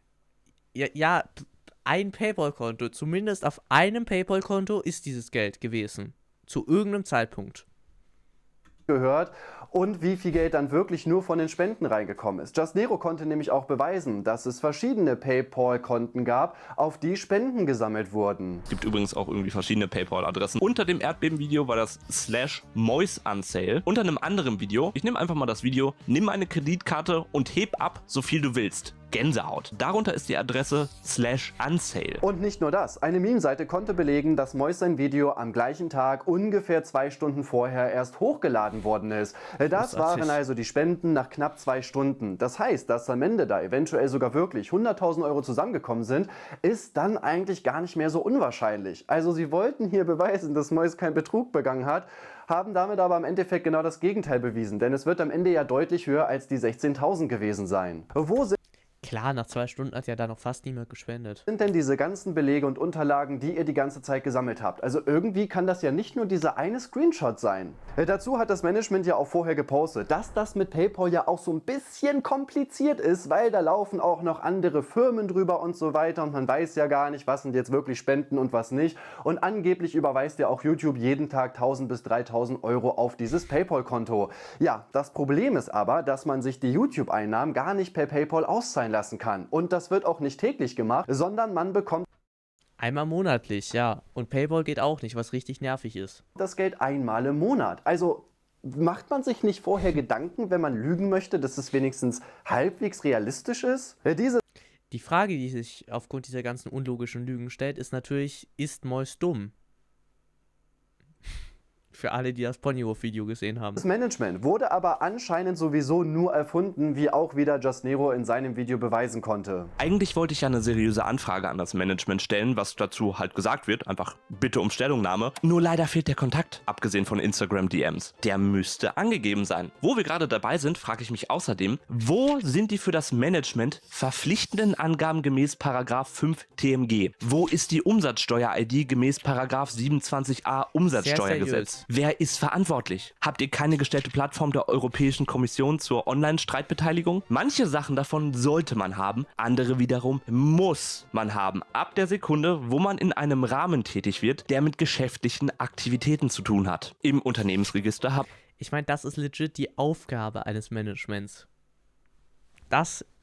Ja, ja ein PayPal-Konto. Zumindest auf einem PayPal-Konto ist dieses Geld gewesen. Zu irgendeinem Zeitpunkt. Gehört und wie viel Geld dann wirklich nur von den Spenden reingekommen ist. Just Nero konnte nämlich auch beweisen, dass es verschiedene PayPal-Konten gab, auf die Spenden gesammelt wurden. Es gibt übrigens auch irgendwie verschiedene PayPal-Adressen. Unter dem Erdbeben-Video war das slash Mois Unsale. Unter einem anderen Video, ich nehme einfach mal das Video, nimm eine Kreditkarte und heb ab, so viel du willst. Gänsehaut. Darunter ist die Adresse slash unsale. Und nicht nur das. Eine Meme-Seite konnte belegen, dass Mois sein Video am gleichen Tag ungefähr zwei Stunden vorher erst hochgeladen worden ist. Das Großartig. waren also die Spenden nach knapp zwei Stunden. Das heißt, dass am Ende da eventuell sogar wirklich 100.000 Euro zusammengekommen sind, ist dann eigentlich gar nicht mehr so unwahrscheinlich. Also sie wollten hier beweisen, dass Mois keinen Betrug begangen hat, haben damit aber im Endeffekt genau das Gegenteil bewiesen. Denn es wird am Ende ja deutlich höher als die 16.000 gewesen sein. Wo sind Klar, nach zwei Stunden hat ja da noch fast niemand gespendet. sind denn diese ganzen Belege und Unterlagen, die ihr die ganze Zeit gesammelt habt? Also irgendwie kann das ja nicht nur dieser eine Screenshot sein. Äh, dazu hat das Management ja auch vorher gepostet, dass das mit PayPal ja auch so ein bisschen kompliziert ist, weil da laufen auch noch andere Firmen drüber und so weiter und man weiß ja gar nicht, was sind jetzt wirklich Spenden und was nicht. Und angeblich überweist ja auch YouTube jeden Tag 1000 bis 3000 Euro auf dieses PayPal-Konto. Ja, das Problem ist aber, dass man sich die YouTube-Einnahmen gar nicht per PayPal auszahlen lassen kann. Und das wird auch nicht täglich gemacht, sondern man bekommt Einmal monatlich, ja. Und Paywall geht auch nicht, was richtig nervig ist. das Geld einmal im Monat. Also macht man sich nicht vorher Gedanken, wenn man lügen möchte, dass es wenigstens halbwegs realistisch ist? Äh, Diese Die Frage, die sich aufgrund dieser ganzen unlogischen Lügen stellt, ist natürlich, ist Mois dumm? Für alle, die das Ponyhof-Video gesehen haben. Das Management wurde aber anscheinend sowieso nur erfunden, wie auch wieder Just Nero in seinem Video beweisen konnte. Eigentlich wollte ich ja eine seriöse Anfrage an das Management stellen, was dazu halt gesagt wird. Einfach Bitte um Stellungnahme. Nur leider fehlt der Kontakt, abgesehen von Instagram DMs. Der müsste angegeben sein. Wo wir gerade dabei sind, frage ich mich außerdem, wo sind die für das Management verpflichtenden Angaben gemäß Paragraph 5 TMG? Wo ist die Umsatzsteuer-ID gemäß Paragraph 27a Umsatzsteuergesetz? Wer ist verantwortlich? Habt ihr keine gestellte Plattform der Europäischen Kommission zur Online-Streitbeteiligung? Manche Sachen davon sollte man haben, andere wiederum muss man haben. Ab der Sekunde, wo man in einem Rahmen tätig wird, der mit geschäftlichen Aktivitäten zu tun hat. Im Unternehmensregister habt Ich meine, das ist legit die Aufgabe eines Managements. Das